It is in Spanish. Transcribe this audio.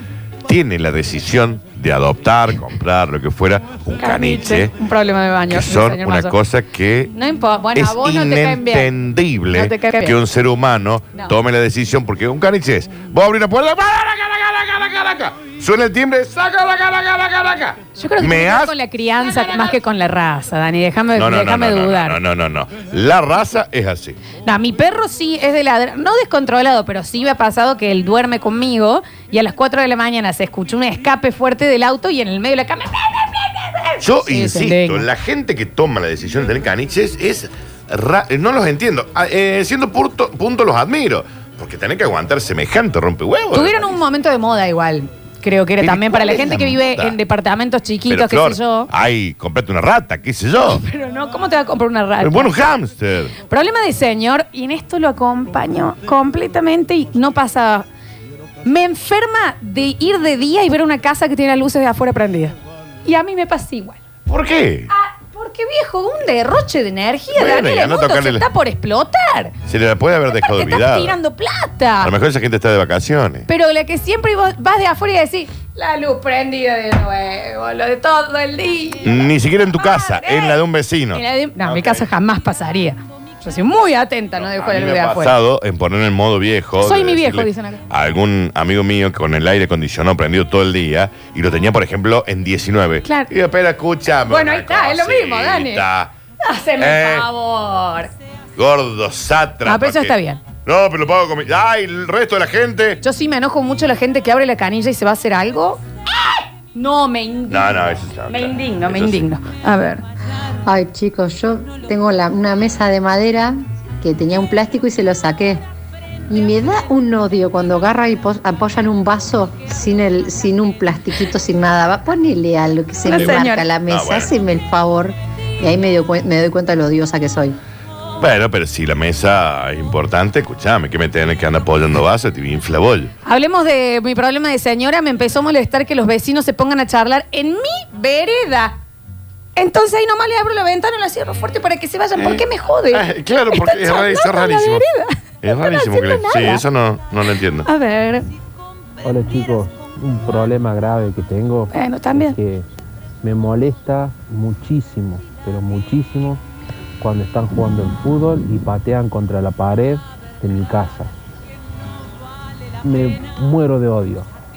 tiene la decisión de adoptar, comprar, lo que fuera, un caniche, Un problema de baño. que del son señor una Mayor. cosa que No importa. Bueno, a vos es no te caen bien. inentendible No te caen bien. que un ser humano No. tome la decisión, porque un caniche es, voy a abrir la puerta, suena el timbre, saca la cara, cara, cara, cara. Yo creo que Me tiene que ver has- con la crianza más que con la raza, Dani. Déjame, No, no, no, déjame no, no, dudar. No, No, no, no, no. La raza es así. mi perro sí es de ladrar, no descontrolado, pero sí me ha pasado que él duerme conmigo y a las 4 de la mañana se escucha un escape fuerte del auto y en el medio de la cama. Yo Sí, se insisto, indigna. la gente que toma la decisión de tener caniches es. ra- no los entiendo. Ah, eh, siendo punto, punto, los admiro. Porque tener que aguantar semejante rompehuevos. Tuvieron un momento de moda igual. Creo que era Pero también para ¿cuál la es gente la que vive moda? en departamentos chiquitos, Pero, qué Flor, sé yo. Ay, comprate una rata, qué sé yo. Pero no, ¿cómo te va a comprar una rata? Pero bueno, un hámster. Problema de señor, y en esto lo acompaño completamente y no pasa. Me enferma de ir de día y ver una casa que tiene las luces de afuera prendidas. Y a mí me pasa igual. ¿Por qué? Ah, porque viejo, un derroche de energía, Bueno, Daniel, y a el no mundo se tocarle la- está por explotar. Se le puede haber dejado Aparte, estás olvidada. tirando plata. A lo mejor esa gente está de vacaciones. Pero la que siempre vos vas de afuera y decís, la luz prendida de nuevo, lo de todo el día. Ni siquiera en tu casa, Madre. en la de un vecino. ah, eh, En la de- No, en mi casa jamás pasaría. Yo soy muy atenta, no, dejo A la mí luz me de ha afuera. pasado en poner el modo viejo. Soy de mi viejo, decirle dicen acá. a algún amigo mío que con el aire acondicionado prendido todo el día y lo tenía, por ejemplo, en 19. Claro. Y yo, pero escúchame. Bueno, una ahí está, es lo mismo, cosita. Dani. Haceme Eh. el favor. Gordo, sátrapa. Ah, pero eso que- está bien. No, pero lo pago con mi. ¡Ay, el resto de la gente! Yo sí me enojo mucho la gente que abre la canilla y se va a hacer algo. ¡Ah! No, me indigno. No, no, eso es. Me indigno, me indigno. A ver. Ay, chicos, yo tengo la- una mesa de madera que tenía un plástico y se lo saqué. Y me da un odio cuando agarra y po- apoyan un vaso sin el, sin un plastiquito, sin nada. Va, ponele algo que se No, le señor. marca la mesa, Ah, bueno. haceme el favor. Y ahí me, dio cuen- me doy cuenta de lo odiosa que soy. Bueno, pero si la mesa es importante, escuchame, que me tenés que andar apoyando vasos, te infla bollo. Hablemos de mi problema de señora. Me empezó a molestar que los vecinos se pongan a charlar en mi vereda. Entonces ahí nomás le abro la ventana y la cierro fuerte para que se vayan. ¿Por qué me jode? Ah, claro, porque Están es, ra- es charlando en la rarísimo. vereda. Es rarísimo que le- haciendo Sí, nada. eso no, no lo entiendo. A ver, Hola chicos, un problema grave que tengo bueno, también. es que me molesta muchísimo, pero muchísimo cuando están jugando el fútbol y patean contra la pared de mi casa. Me muero de odio.